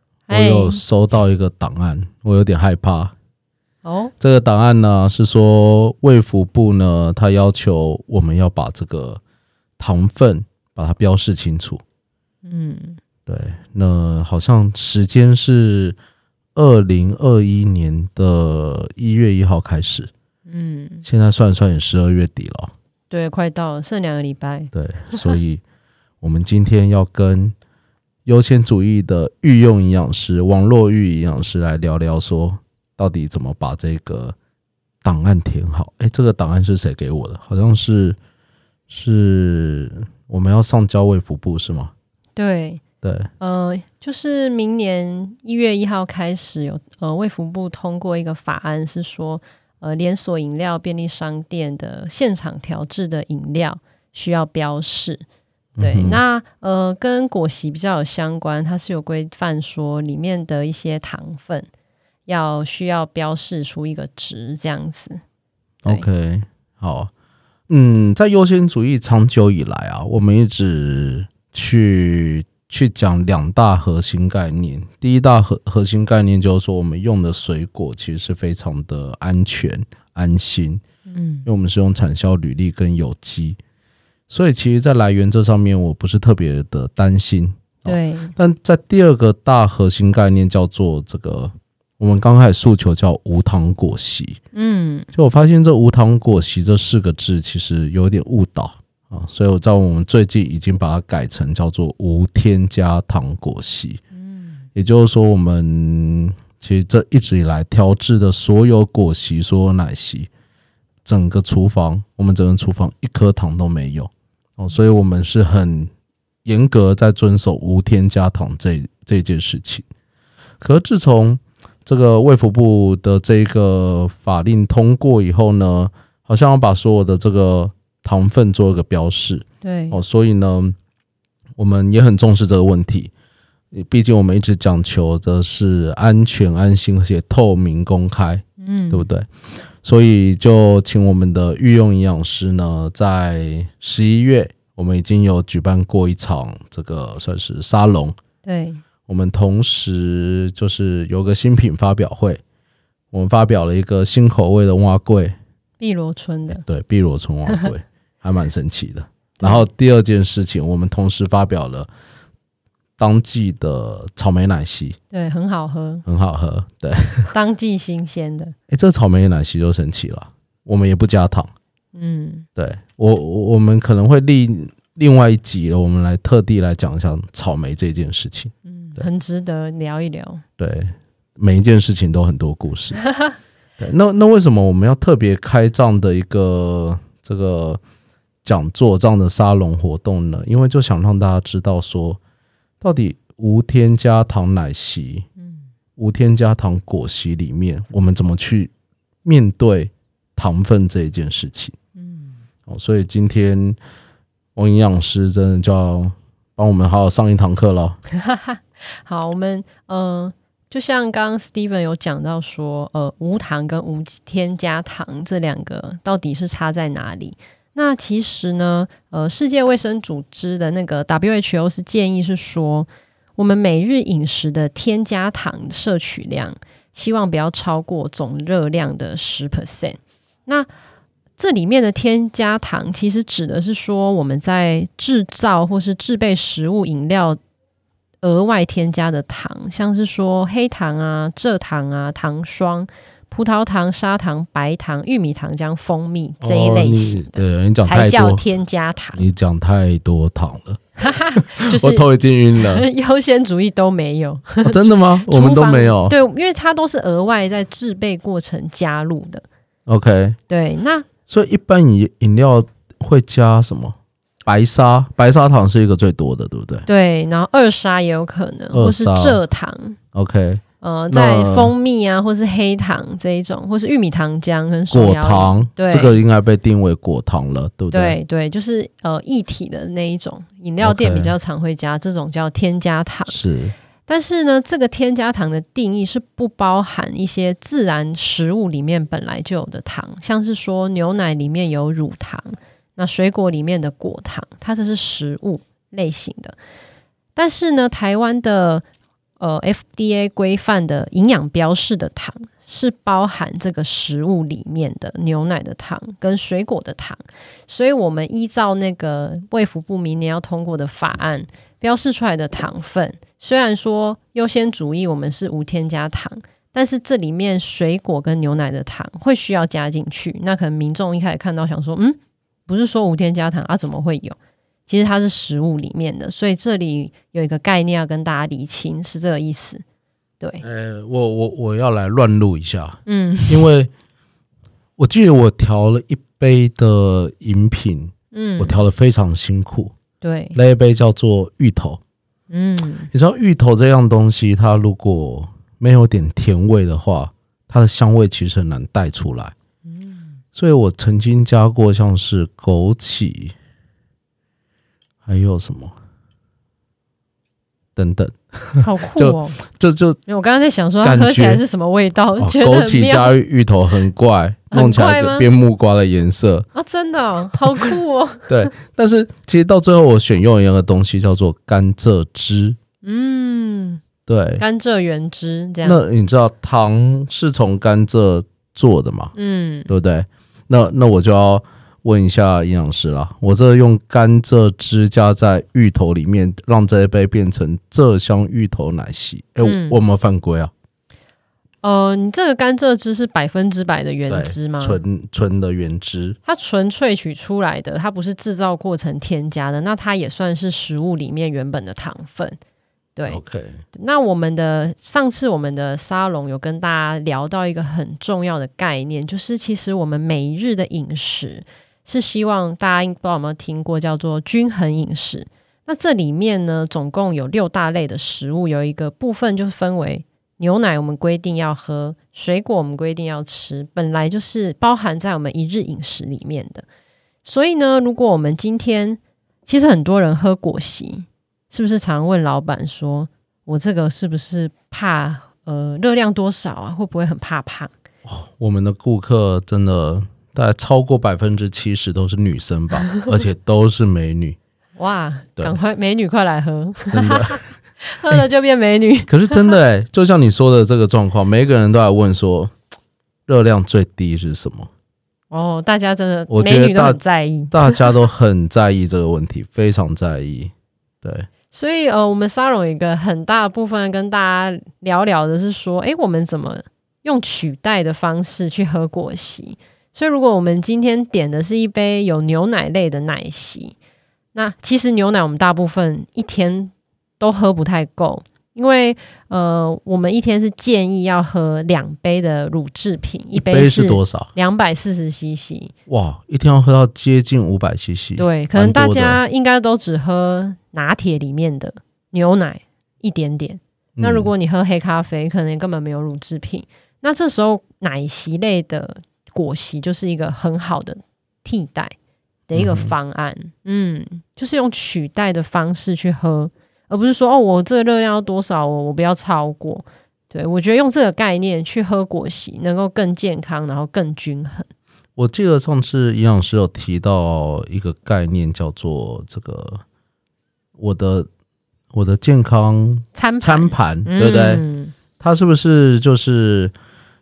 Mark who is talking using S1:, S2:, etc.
S1: 我
S2: 哎
S1: 有收到一个档案，我有点害怕。
S2: 哦，
S1: 这个档案呢是说卫福部呢，他要求我们要把这个糖分把它标示清楚。
S2: 嗯，
S1: 对，那好像时间是二零二一年的一月一号开始，
S2: 嗯，
S1: 现在算一算也十二月底了。
S2: 对，快到了，剩两个礼拜。
S1: 对，所以我们今天要跟优先主义的御用营养师王若玉营养师来聊聊，说到底怎么把这个档案填好。诶，这个档案是谁给我的？好像是是我们要上交卫福部是吗？
S2: 对，
S1: 对，
S2: 呃，就是明年一月一号开始有，呃，卫福部通过一个法案，是说，呃，连锁饮料、便利商店的现场调制的饮料需要标示。对，
S1: 嗯哼
S2: 那呃，跟果昔比较有相关，它是有规范说里面的一些糖分要需要标示出一个值这样子。对
S1: OK，好，嗯，在优先主义长久以来啊，我们一直去去讲两大核心概念。第一大核核心概念就是说，我们用的水果其实是非常的安全、安心，
S2: 嗯
S1: 因为我们是用产销履历跟有机，所以其实，在来源这上面，我不是特别的担心。
S2: 对，
S1: 但在第二个大核心概念叫做这个，我们刚开始诉求叫无糖果昔。
S2: 嗯，
S1: 就我发现这无糖果昔这四个字其实有点误导啊，所以我在我们最近已经把它改成叫做无添加糖果昔。也就是说，我们其实这一直以来调制的所有果昔、所有奶昔，整个厨房，我们整个厨房一颗糖都没有哦，所以我们是很严格在遵守无添加糖这这件事情。可是自从这个卫福部的这个法令通过以后呢，好像要把所有的这个糖分做一个标示
S2: 对，
S1: 哦，所以呢，我们也很重视这个问题。毕竟我们一直讲求的是安全、安心，而且透明、公开。
S2: 嗯，
S1: 对不对？所以就请我们的御用营养师呢，在十一月，我们已经有举办过一场这个算是沙龙，
S2: 对，
S1: 我们同时就是有个新品发表会，我们发表了一个新口味的蛙桂，
S2: 碧螺春的，
S1: 对，碧螺春蛙桂，还蛮神奇的。然后第二件事情，我们同时发表了当季的草莓奶昔，
S2: 对，很好喝，
S1: 很好喝。对，
S2: 当季新鲜的，
S1: 哎，这草莓奶昔就神奇了，我们也不加糖。
S2: 嗯，
S1: 对我，我我们可能会另另外一集了，我们来特地来讲一下草莓这件事情。对
S2: 很值得聊一聊。
S1: 对，每一件事情都很多故事。对，那那为什么我们要特别开这样的一个这个讲座、这样的沙龙活动呢？因为就想让大家知道说，到底无添加糖奶昔、
S2: 嗯
S1: 无添加糖果昔里面，我们怎么去面对糖分这一件事情？嗯，哦，所以今天王营养师真的就要帮我们好好上一堂课了。
S2: 好，我们呃，就像刚刚 Steven 有讲到说，呃，无糖跟无添加糖这两个到底是差在哪里？那其实呢，呃，世界卫生组织的那个 WHO 是建议是说，我们每日饮食的添加糖摄取量，希望不要超过总热量的十 percent。那这里面的添加糖，其实指的是说我们在制造或是制备食物、饮料额外添加的糖，像是说黑糖啊、蔗糖啊、糖霜、葡萄糖、砂糖、白糖、玉米糖浆、蜂蜜这一类型
S1: 哦
S2: 的。
S1: 你对你讲
S2: 才
S1: 太
S2: 叫
S1: 多，
S2: 添加糖，
S1: 你讲太多糖了，
S2: 就
S1: 嗯我
S2: 是
S1: 头已经晕了。
S2: 优先主义都没有，
S1: 哦真的吗？ 我们
S2: 厨
S1: 都
S2: 房
S1: 没有。
S2: 对，因为它都是额外在制备过程加入的。
S1: OK，
S2: 对，那
S1: 所以一般饮饮料会加什么？白砂，白砂糖是一个最多的，对不对
S2: 对，然后二砂也有可能，
S1: 二
S2: 或是
S1: 砂
S2: 蔗糖，
S1: ？OK，
S2: 呃，
S1: 那
S2: 在蜂蜜啊，或是黑糖这一种，或是玉米糖浆跟手
S1: 果
S2: 摇饮
S1: 糖，
S2: 对
S1: 这个应该被定为果糖了，对不对？
S2: 对对，就是呃一体的那一种，饮料店
S1: OK
S2: 比较常会加这种叫添加糖。
S1: 是
S2: 但是呢，这个添加糖的定义是不包含一些自然食物里面本来就有的糖，像是说牛奶里面有乳糖，那水果里面的果糖，它这是食物类型的。但是呢，台湾的呃 FDA 规范的营养标示的糖是包含这个食物里面的牛奶的糖跟水果的糖，所以我们依照那个卫福部明年要通过的法案标示出来的糖分，虽然说优先主义我们是无添加糖。但是这里面水果跟牛奶的糖会需要加进去，那可能民众一开始看到想说，嗯，不是说无添加糖啊，怎么会有？其实它是食物里面的，所以这里有一个概念要跟大家理清，是这个意思。对，
S1: 呃，我我我要来乱录一下，
S2: 嗯
S1: 因为我记得我调了一杯的饮品，
S2: 嗯
S1: 我，调的非常辛苦，
S2: 对，
S1: 那一杯叫做芋头。
S2: 嗯
S1: 你知道芋头这样东西，它如果没有点甜味的话，它的香味其实很难带出来。所以我曾经加过像是枸杞，还有什么等等，
S2: 好酷哦！
S1: 这就
S2: 因为我刚刚在想说它
S1: 感觉
S2: 喝起来是什么味道，
S1: 哦
S2: 觉得
S1: 枸
S2: 很
S1: 杞
S2: 妙
S1: 加芋头很怪，
S2: 很
S1: 弄起来
S2: 怪吗
S1: 有变木瓜的颜色。
S2: 啊，真的哦、好酷哦！
S1: 对，但是其实到最后我选用一个东西叫做甘蔗汁。
S2: 嗯，
S1: 对，
S2: 甘蔗原汁这样，
S1: 那你知道糖是从甘蔗做的嘛？
S2: 嗯
S1: 对不对？那那我就要问一下营养师啦。我这用甘蔗汁加在芋头里面，让这一杯变成蔗香芋头奶昔。哎、
S2: 嗯
S1: 我我有没有犯规啊？
S2: 呃，你这个甘蔗汁是百分之百的原汁吗？
S1: 纯纯的原汁，
S2: 它纯萃取出来的，它不是制造过程添加的，那它也算是食物里面原本的糖分。对，
S1: ，OK，
S2: 那我们的上次我们的沙龙有跟大家聊到一个很重要的概念，就是其实我们每日的饮食是希望大家应不知道有没有听过叫做均衡饮食。那这里面呢，总共有六大类的食物，有一个部分就是分为牛奶，我们规定要喝；水果我们规定要吃，本来就是包含在我们一日饮食里面的。所以呢，如果我们今天其实很多人喝果昔，是不是常问老板说，我这个是不是怕呃热量多少啊？会不会很怕胖？
S1: 我们的顾客真的大概超过百分之七十都是女生 吧，而且都是美女，
S2: 哇，
S1: 对
S2: 赶快美女快 来喝，
S1: 真的。
S2: 喝了就变美女。
S1: 可是真的哎、就像你说的这个状况，每一个人都来问说，热量最低是什么？
S2: 哦，大家真的
S1: 我觉
S2: 美
S1: 得
S2: 女都很
S1: 大
S2: 在意。
S1: 大家都很在意这个问题，非常在意。对，
S2: 所以呃，我们沙龙有一个很大的部分跟大家聊聊的是说，诶，我们怎么用取代的方式去喝果昔？所以如果我们今天点的是一杯有牛奶类的奶昔，那其实牛奶我们大部分一天都喝不太够，因为呃，我们一天是建议要喝两杯的乳制品，一
S1: 杯
S2: 是
S1: 是多少？
S2: 两百四十 CC。
S1: 哇，一天要喝到接近五百 CC。
S2: 对，可能
S1: 蛮多
S2: 大
S1: 的
S2: 家应该都只喝拿铁里面的牛奶一点点。
S1: 嗯
S2: 那如果你喝黑咖啡，可能根本没有乳制品。那这时候奶昔类的果昔就是一个很好的替代的一个
S1: 嗯哼
S2: 方案。嗯就是用取代的方式去喝，而不是说哦，我这个热量要多少，我我不要超过。对，我觉得用这个概念去喝果昔，能够更健康，然后更均衡。
S1: 我记得上次营养师有提到一个概念，叫做这个我的我的健康
S2: 餐盘
S1: 餐盘，对不对？
S2: 嗯
S1: 它是不是就是